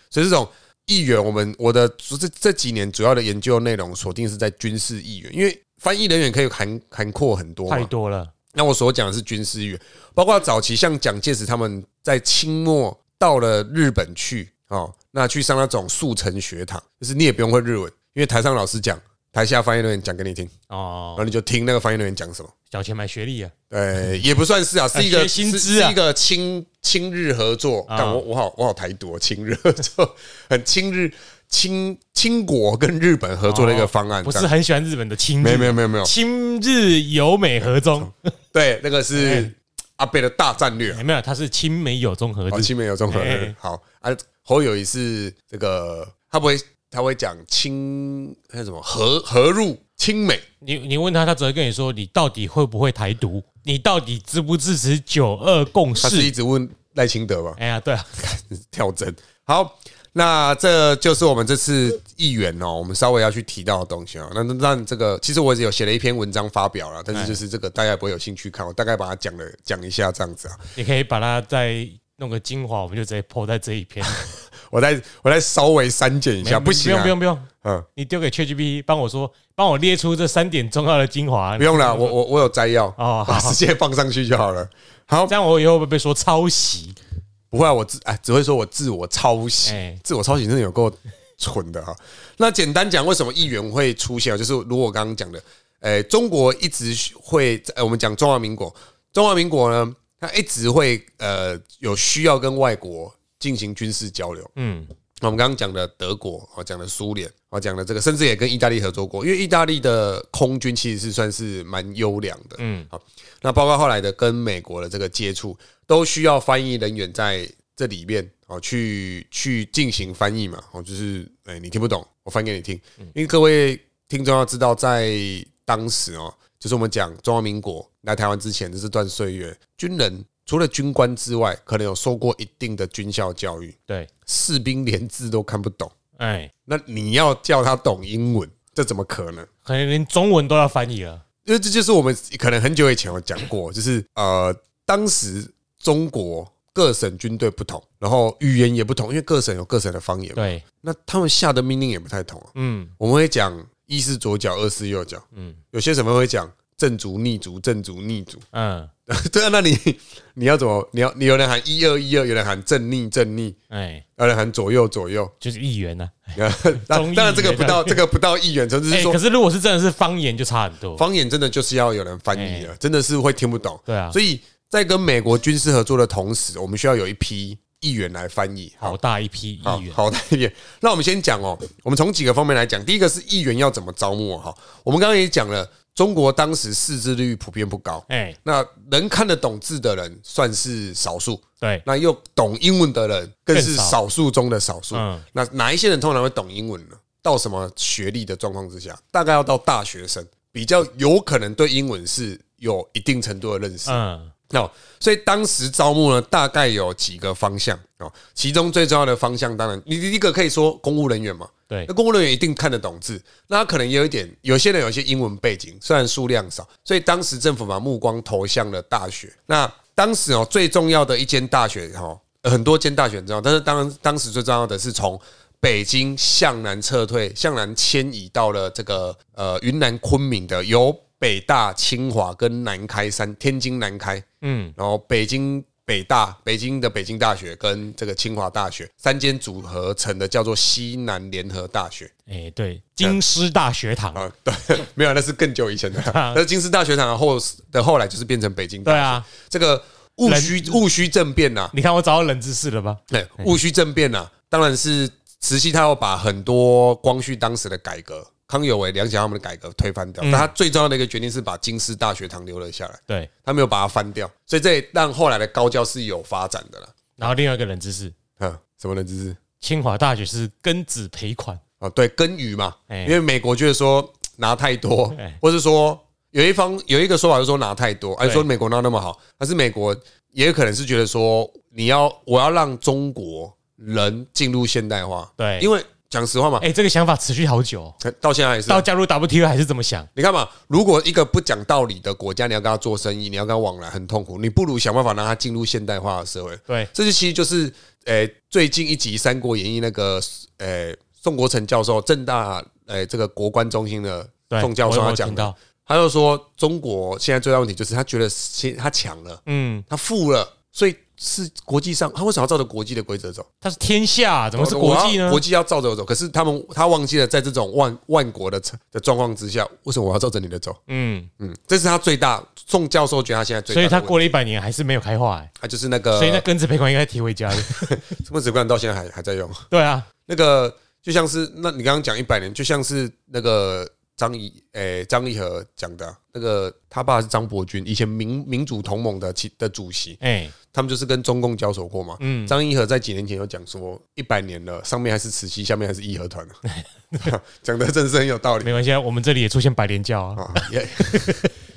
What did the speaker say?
所以这种议员，我们我的这这几年主要的研究内容锁定是在军事议员，因为翻译人员可以涵涵括很多太嘛。多了。那我所讲的是军事议员，包括早期像蒋介石他们在清末到了日本去哦，那去上那种速成学堂，就是你也不用会日文，因为台上老师讲，台下翻译人员讲给你听，然哦，后你就听那个翻译人员讲什么。缴钱买学历啊，呃，也不算是啊，是一个学薪是资啊是一个亲亲日合作。啊干我我好我好台独、哦，亲日合作，很亲日亲亲国跟日本合作的一个方案。哦不这是样很喜欢日本的亲没日，有没有没有没有，亲日友美合中，对，那个是哎阿贝的大战略哎，没有，他是亲美友中合好，日，亲美有综合哎哎。 好啊，侯友谊是这个，他不会他会讲亲那什么和和入亲美，你你问他，他只会跟你说你到底会不会台独，你到底支不支持九二共他是一识？直问赖清德吧？哎呀，对啊， 跳针。好，那这就是我们这次议员哦，我们稍微要去提到的东西哦。那那那这个，其实我也有写了一篇文章发表了，但哎是就是这个大家也不会有兴趣看，我大概把它讲了讲一下这样子啊。 你可以把它再弄个精华，我们就直接抛在这一篇。我再我再稍微删减一下，没不行、啊，不用不用不用，嗯，你丢给 ChatGPT 帮我说，帮我列出这三点重要的精华。不用了，我我我有摘要，哦 把好直接放上去就好了。好，这样我以后会不会被说抄袭？不会啊，我自哎只会说我自我抄袭哎，自我抄袭真的有够蠢的哈。那简单讲，为什么议员会出现啊？就是如我刚刚讲的，哎，中国一直会，呃我们讲中华民国，中华民国呢，它一直会呃有需要跟外国进行军事交流。嗯，我们刚刚讲的德国，我讲的苏联，我讲的这个，甚至也跟意大利合作过，因为意大利的空军其实是算是蛮优良的。嗯，好，那包括后来的跟美国的这个接触，都需要翻译人员在这里面哦，去去进行翻译嘛。哦，就是哎、你听不懂，我翻给你听，因为各位听众要知道，在当时哦，就是我们讲中华民国来台湾之前的这段岁月，军人除了军官之外，可能有受过一定的军校教育。对，士兵连字都看不懂，哎，那你要叫他懂英文，这怎么可能？可能连中文都要翻译了。因为这就是我们可能很久以前有讲过，就是呃，当时中国各省军队不同，然后语言也不同，因为各省有各省的方言嘛，对，那他们下的命令也不太同、啊。嗯我们会讲一是左脚，二是右脚，嗯有些什么会讲正足、逆足、正足、逆足。嗯， 对啊，那你你要怎么？你要你有人喊一二一二，有人喊正逆正逆，哎，有人喊左右左右。就是议员呢。综当艺当然这个不到对这个不到议员层，只是 哎，说可是如果是真的是方言，就差很多。方言真的就是要有人翻译哎了，真的是会听不懂。对啊所以在跟美国军事合作的同时，我们需要有一批议员来翻译。好大一批好议员，好的议员，那我们先讲哦，我们从几个方面来讲。第一个是议员要怎么招募哈，我们刚刚也讲了，中国当时识字率普遍不高，哎，那能看得懂字的人算是少数，对，那又懂英文的人更是更少少数中的少数。嗯那哪一些人通常会懂英文呢？到什么学历的状况之下？大概要到大学生比较有可能对英文是有一定程度的认识。嗯哦，所以当时招募呢，大概有几个方向哦，其中最重要的方向，当然你第一个可以说公务人员嘛，对那，公务人员一定看得懂字，那他可能也有一点，有些人有一些英文背景，虽然数量少，所以当时政府把目光投向了大学。那当时哦，最重要的一间大学哦，很多间大学很重要，但是当然当时最重要的是从北京向南撤退，向南迁移到了这个呃云南昆明的由北大、清华跟南开三天津南开，嗯然后北京北大、北京的北京大学跟这个清华大学三间组合成的，叫做西南联合大学。哎，对，呃京师大学堂，啊，对， 没有，那是更久以前的。那是京师大学堂的后的后来就是变成北京大对学。啊，这个戊戌戊戌政变呐、你看我找到冷知识了吧？对，戊戌政变呐、啊当然是慈禧她要把很多光绪当时的改革，康有为、梁启超他们的改革推翻掉。但她最重要的一个决定是把京师大学堂留了下来，对，她没有把它翻掉，所以这也让后来的高教是有发展的了。然后另外一个冷知识，嗯，什么人知识？清华大学是庚子赔款，啊，对，耕耘嘛，哎因为美国就是说拿太多哎， 或是说有一方有一个说法是说拿太多，哎，对说美国哪有那么好，但是美国也有可能是觉得说你要我要让中国人进入现代化，对因为讲实话嘛，哎，这个想法持续好久哦，到现在还 是啊到加入 WTO 还是这么想，你看嘛，如果一个不讲道理的国家，你要跟他做生意，你要跟他往来，很痛苦，你不如想办法让他进入现代化的社会。对，这就其实就是，呃，最近一集《三国演义》那个，呃，宋国成教授，正大，呃，这个国关中心的对，宋教授我有他讲听的到，，他就说，中国现在最大问题就是他觉得先他强了，嗯，他富了，所以是国际上他为什么要照着国际的规则走？它是天下，啊怎么是国际我要呢国？际要照着我走，可是他们他忘记了，在这种万万国的的状况之下，为什么我要照着你的走？嗯，嗯，这是他最大。宋教授觉得他现在最大所以的问题，它过了一百年还是没有开化，哎，他就是那个，所以那庚子赔款应该提回家的，什么指冠到现在还还在用。对啊，那个就像是那你刚刚讲一百年，就像是那个张怡诶张义和讲的啊、那个他爸是张伯钧，以前民民主同盟的其的主席，哎，他们就是跟中共交手过嘛。嗯，张义和在几年前有讲说，一百年了，上面还是慈禧，下面还是义和 团啊讲的真是很有道理没关系，啊，我们这里也出现白莲教啊，啊。也